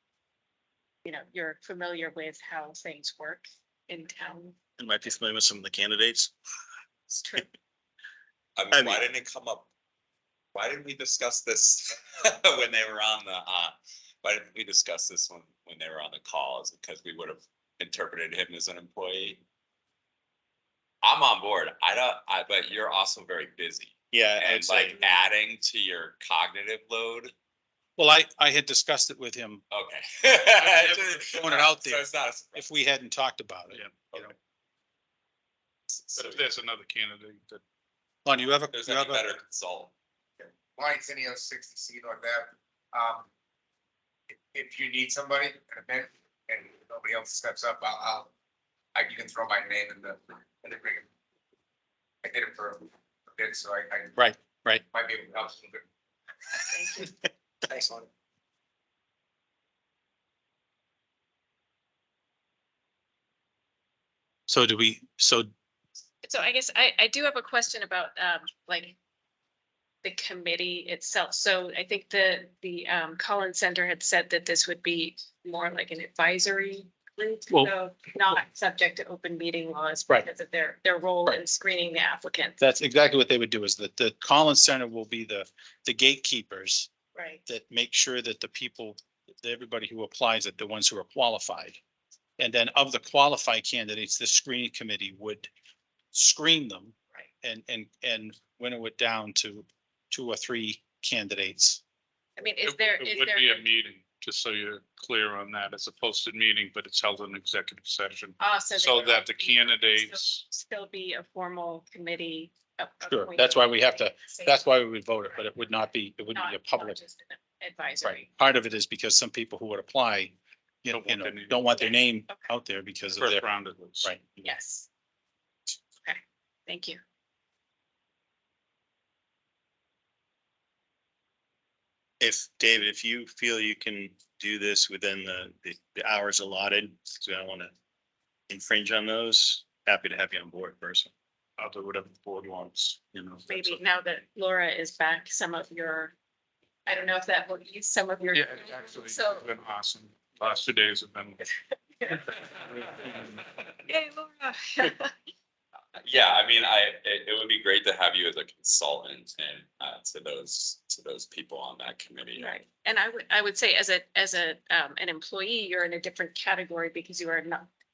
you know, you're familiar with how things work in town. You might be familiar with some of the candidates. It's true. I I mean, why mean- didn't it come up? Why didn't we discuss this when they were on the, uh, why didn't we discuss this when, when they were on the call? Is it because we would have interpreted him as an employee? I'm on board. I don't, I, but you're also very busy Yeah. I'd and say- like adding to your cognitive load. well, I, I had discussed it with him Okay. throwing it out there. So it's not a surprise. if we hadn't talked about it. Yeah. You know, But So if there's another candidate that Lon, you have a, There's you any have a, better consult. Lion City has sixty seat on that. Um, if- if you need somebody in a bit and nobody else steps up, I'll, I'll, I, you can throw my name in the, in the ring. I did it for a bit, so I, I. Right, right. Might be able to help a little bit. Thank you. Thanks, Lonnie. so do we, so So I guess I, I do have a question about, um, like, the committee itself. So I think the, the, um, Collins Center had said that this would be more like an advisory group, Well- so not subject to open meeting laws Right. because of their, their role in Right. screening the applicant. that's exactly what they would do is that the Collins Center will be the, the gatekeepers Right. that make sure that the people, that everybody who applies, that the ones who are qualified. And then of the qualified candidates, the screening committee would screen them. Right. And, and, and winnow it down to two or three candidates. I mean, is It- there, It is would be a there, meeting, just so you're clear on that. It's a posted meeting, but it's held in executive session. also. So that the candidates, Still be a formal committee. a- Sure, that's why we have to- appointed. That's why we would vote it, but it would not be, it wouldn't Not- be a not public. just an Advisory. Right. Part of it is because some people who would apply, you know, Don't want you know, their name. don't want their name Okay. out there because of first their, round of this. right. Yes. Okay, thank you. If, David, if you feel you can do this within the the- the hours allotted, so I don't want to infringe on those, happy to have you on board person. I'll do whatever the board wants, you know. that's Maybe up now that Laura is back, some of your, I don't know if that will use some of your. Yeah, it's actually, it's So, been awesome. Last two days have been. yay, Laura. Yeah, I mean, I, it, it would be great to have you as a consultant and, uh, to those, to those people on that committee. Right, and I would, I would say as a, as a, um, an employee, you're in a different category because you are not,